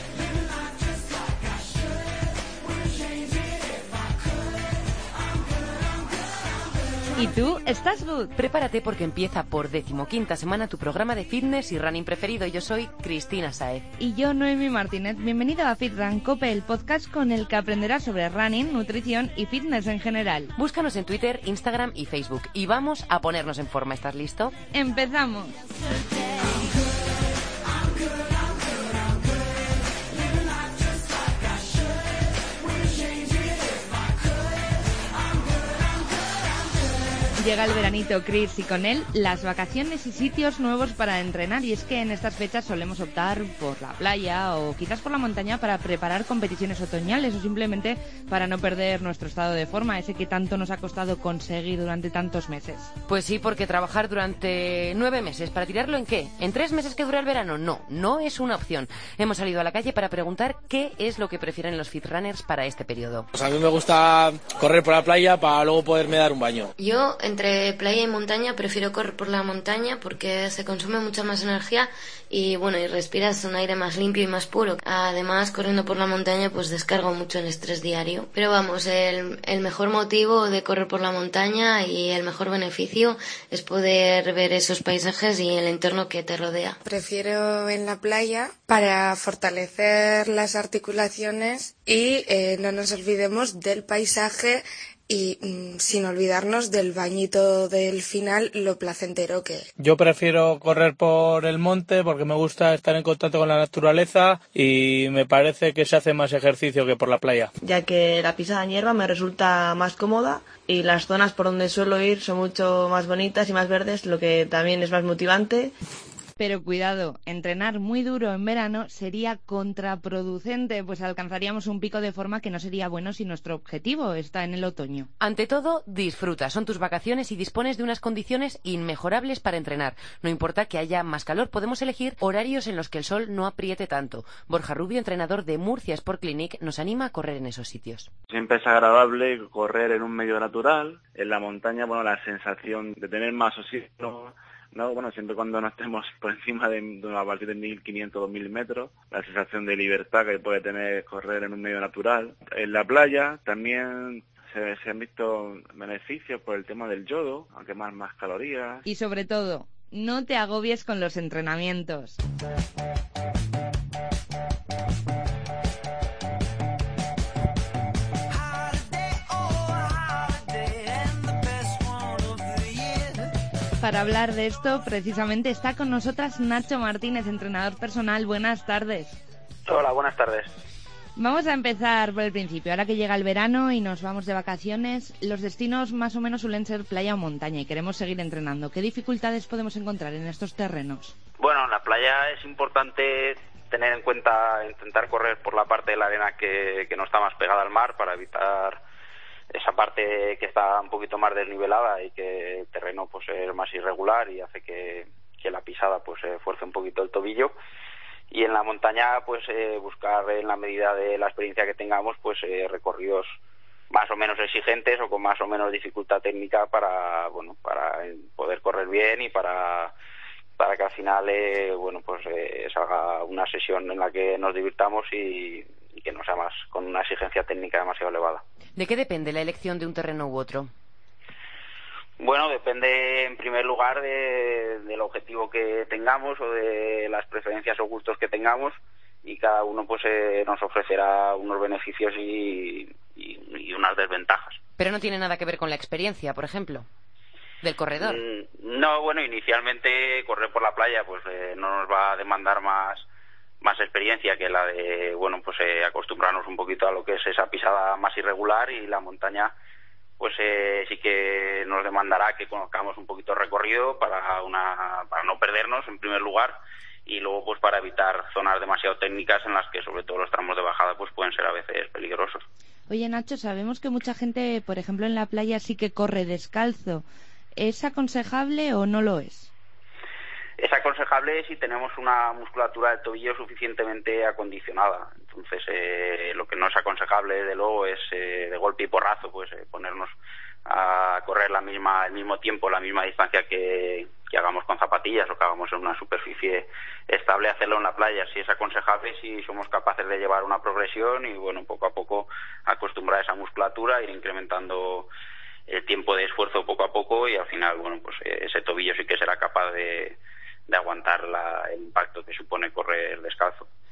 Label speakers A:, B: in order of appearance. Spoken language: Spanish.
A: ¿Y tú? ¿Estás good?
B: Prepárate porque empieza por decimoquinta semana tu programa de fitness y running preferido. Yo soy Cristina Saez.
A: Y yo, Noemi Martínez. Bienvenido a Fit Run Cope, el podcast con el que aprenderás sobre running, nutrición y fitness en general.
B: Búscanos en Twitter, Instagram y Facebook. Y vamos a ponernos en forma. ¿Estás listo?
A: ¡Empezamos! Llega el veranito, Chris, y con él las vacaciones y sitios nuevos para entrenar. Y es que en estas fechas solemos optar por la playa o quizás por la montaña para preparar competiciones otoñales o simplemente para no perder nuestro estado de forma, ese que tanto nos ha costado conseguir durante tantos meses.
B: Pues sí, porque trabajar durante nueve meses, ¿para tirarlo en qué? ¿En tres meses que dura el verano? No, no es una opción. Hemos salido a la calle para preguntar qué es lo que prefieren los fitrunners para este periodo.
C: Pues a mí me gusta correr por la playa para luego poderme dar un baño.
D: Yo, entre playa y montaña, prefiero correr por la montaña porque se consume mucha más energía y bueno, y respiras un aire más limpio y más puro. Además, corriendo por la montaña, pues descargo mucho el estrés diario. Pero vamos, el, el mejor motivo de correr por la montaña y el mejor beneficio es poder ver esos paisajes y el entorno que te rodea.
E: Prefiero en la playa para fortalecer las articulaciones y eh, no nos olvidemos del paisaje y mm, sin olvidarnos del bañito del final, lo placentero que es.
C: Yo prefiero correr por el monte porque me gusta estar en contacto con la naturaleza y me parece que se hace más ejercicio que por la playa.
F: ya que la pisada en hierba me resulta más cómoda y las zonas por donde suelo ir son mucho más bonitas y más verdes, lo que también es más motivante.
A: Pero cuidado, entrenar muy duro en verano sería contraproducente, pues alcanzaríamos un pico de forma que no sería bueno si nuestro objetivo está en el otoño.
B: Ante todo, disfruta. Son tus vacaciones y dispones de unas condiciones inmejorables para entrenar. No importa que haya más calor, podemos elegir horarios en los que el sol no apriete tanto. Borja Rubio, entrenador de Murcia Sport Clinic, nos anima a correr en esos sitios.
G: Siempre es agradable correr en un medio natural. En la montaña, bueno, la sensación de tener más oxígeno, ¿no? Bueno, siempre cuando no estemos por encima de, de a partir de 1500 2000 metros, la sensación de libertad que puede tener correr en un medio natural. En la playa también se, se han visto beneficios por el tema del yodo, a quemar más calorías.
A: Y sobre todo, no te agobies con los entrenamientos. Para hablar de esto, precisamente está con nosotras Nacho Martínez, entrenador personal. Buenas tardes.
H: Hola, buenas tardes.
A: Vamos a empezar por el principio. Ahora que llega el verano y nos vamos de vacaciones, los destinos más o menos suelen ser playa o montaña y queremos seguir entrenando. ¿Qué dificultades podemos encontrar en estos terrenos?
H: Bueno, en la playa es importante tener en cuenta intentar correr por la parte de la arena que, que no está más pegada al mar para evitar esa parte que está un poquito más desnivelada y que el terreno pues es más irregular y hace que, la pisada pues fuerce un poquito el tobillo. Y en la montaña pues eh, buscar en la medida de la experiencia que tengamos pues eh, recorridos más o menos exigentes o con más o menos dificultad técnica para bueno para poder correr bien y para para que al final eh, bueno pues eh, salga una sesión en la que nos divirtamos y que no sea más con una exigencia técnica demasiado elevada.
B: ¿De qué depende la elección de un terreno u otro?
H: Bueno, depende en primer lugar de- del objetivo que tengamos o de las preferencias o gustos que tengamos y cada uno pues eh, nos ofrecerá unos beneficios y, y- y unas desventajas.
B: Pero no tiene nada que ver con la experiencia, por ejemplo, del corredor.
H: Mm, No, bueno, inicialmente correr por la playa pues eh, no nos va a demandar más más experiencia que la de, bueno, pues eh, acostumbrarnos un poquito a lo que es esa pisada más irregular y la montaña pues eh, sí que nos demandará que conozcamos un poquito el recorrido para una para no perdernos en primer lugar y luego pues para evitar zonas demasiado técnicas en las que sobre todo los tramos de bajada pues pueden ser a veces peligrosos.
A: Oye, Nacho, sabemos que mucha gente, por ejemplo, en la playa sí que corre descalzo. ¿Es aconsejable o no lo es?
H: Es aconsejable si tenemos una musculatura del tobillo suficientemente acondicionada. Entonces, eh, lo que no es aconsejable de luego, es eh, de golpe y porrazo, pues eh, ponernos a correr la misma, el mismo tiempo, la misma distancia que, que hagamos con zapatillas o que hagamos en una superficie estable, hacerlo en la playa. Si es aconsejable, si somos capaces de llevar una progresión y, bueno, poco a poco acostumbrar esa musculatura, ir incrementando el tiempo de esfuerzo poco a poco y al final, bueno, pues eh, ese tobillo sí que será capaz de, de aguantar la, el impacto que supone correr descalzo.